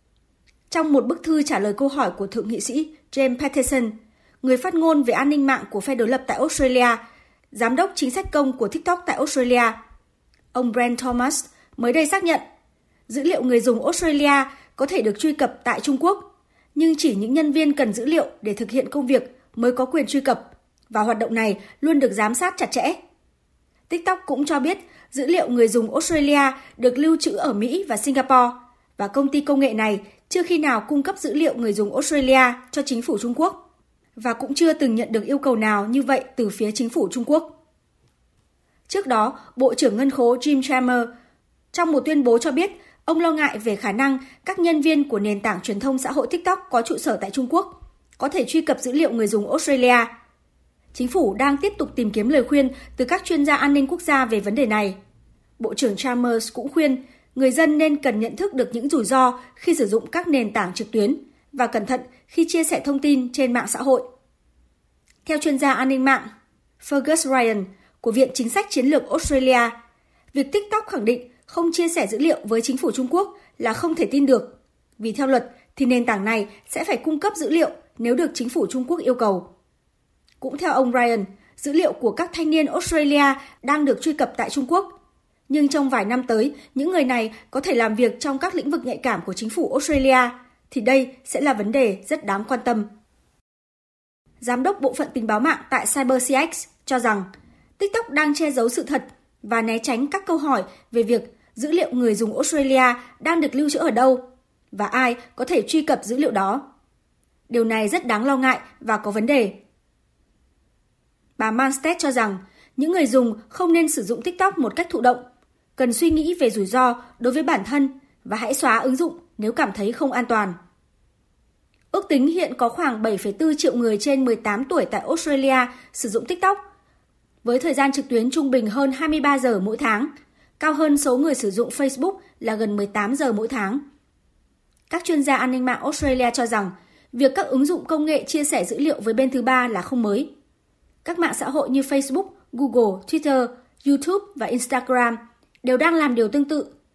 Trong một bức thư trả lời câu hỏi của Thượng nghị sĩ James Patterson, người phát ngôn về an ninh mạng của phe đối lập tại Australia, giám đốc chính sách công của TikTok tại Australia, ông Brent Thomas mới đây xác nhận dữ liệu người dùng Australia có thể được truy cập tại Trung Quốc, nhưng chỉ những nhân viên cần dữ liệu để thực hiện công việc mới có quyền truy cập và hoạt động này luôn được giám sát chặt chẽ. TikTok cũng cho biết dữ liệu người dùng Australia được lưu trữ ở Mỹ và Singapore và công ty công nghệ này chưa khi nào cung cấp dữ liệu người dùng Australia cho chính phủ Trung Quốc và cũng chưa từng nhận được yêu cầu nào như vậy từ phía chính phủ Trung Quốc. Trước đó, Bộ trưởng Ngân khố Jim Chalmers trong một tuyên bố cho biết ông lo ngại về khả năng các nhân viên của nền tảng truyền thông xã hội TikTok có trụ sở tại Trung Quốc có thể truy cập dữ liệu người dùng Australia. Chính phủ đang tiếp tục tìm kiếm lời khuyên từ các chuyên gia an ninh quốc gia về vấn đề này. Bộ trưởng Chalmers cũng khuyên người dân nên cần nhận thức được những rủi ro khi sử dụng các nền tảng trực tuyến và cẩn thận khi chia sẻ thông tin trên mạng xã hội. Theo chuyên gia an ninh mạng Fergus Ryan của Viện Chính sách Chiến lược Australia, việc TikTok khẳng định không chia sẻ dữ liệu với chính phủ Trung Quốc là không thể tin được. Vì theo luật thì nền tảng này sẽ phải cung cấp dữ liệu nếu được chính phủ Trung Quốc yêu cầu. Cũng theo ông Ryan, dữ liệu của các thanh niên Australia đang được truy cập tại Trung Quốc nhưng trong vài năm tới, những người này có thể làm việc trong các lĩnh vực nhạy cảm của chính phủ Australia, thì đây sẽ là vấn đề rất đáng quan tâm. Giám đốc Bộ phận Tình báo mạng tại CyberCX cho rằng, TikTok đang che giấu sự thật và né tránh các câu hỏi về việc dữ liệu người dùng Australia đang được lưu trữ ở đâu và ai có thể truy cập dữ liệu đó. Điều này rất đáng lo ngại và có vấn đề. Bà Manstead cho rằng, những người dùng không nên sử dụng TikTok một cách thụ động, cần suy nghĩ về rủi ro đối với bản thân và hãy xóa ứng dụng nếu cảm thấy không an toàn. Ước tính hiện có khoảng 7,4 triệu người trên 18 tuổi tại Australia sử dụng TikTok, với thời gian trực tuyến trung bình hơn 23 giờ mỗi tháng, cao hơn số người sử dụng Facebook là gần 18 giờ mỗi tháng. Các chuyên gia an ninh mạng Australia cho rằng việc các ứng dụng công nghệ chia sẻ dữ liệu với bên thứ ba là không mới. Các mạng xã hội như Facebook, Google, Twitter, YouTube và Instagram – đều đang làm điều tương tự.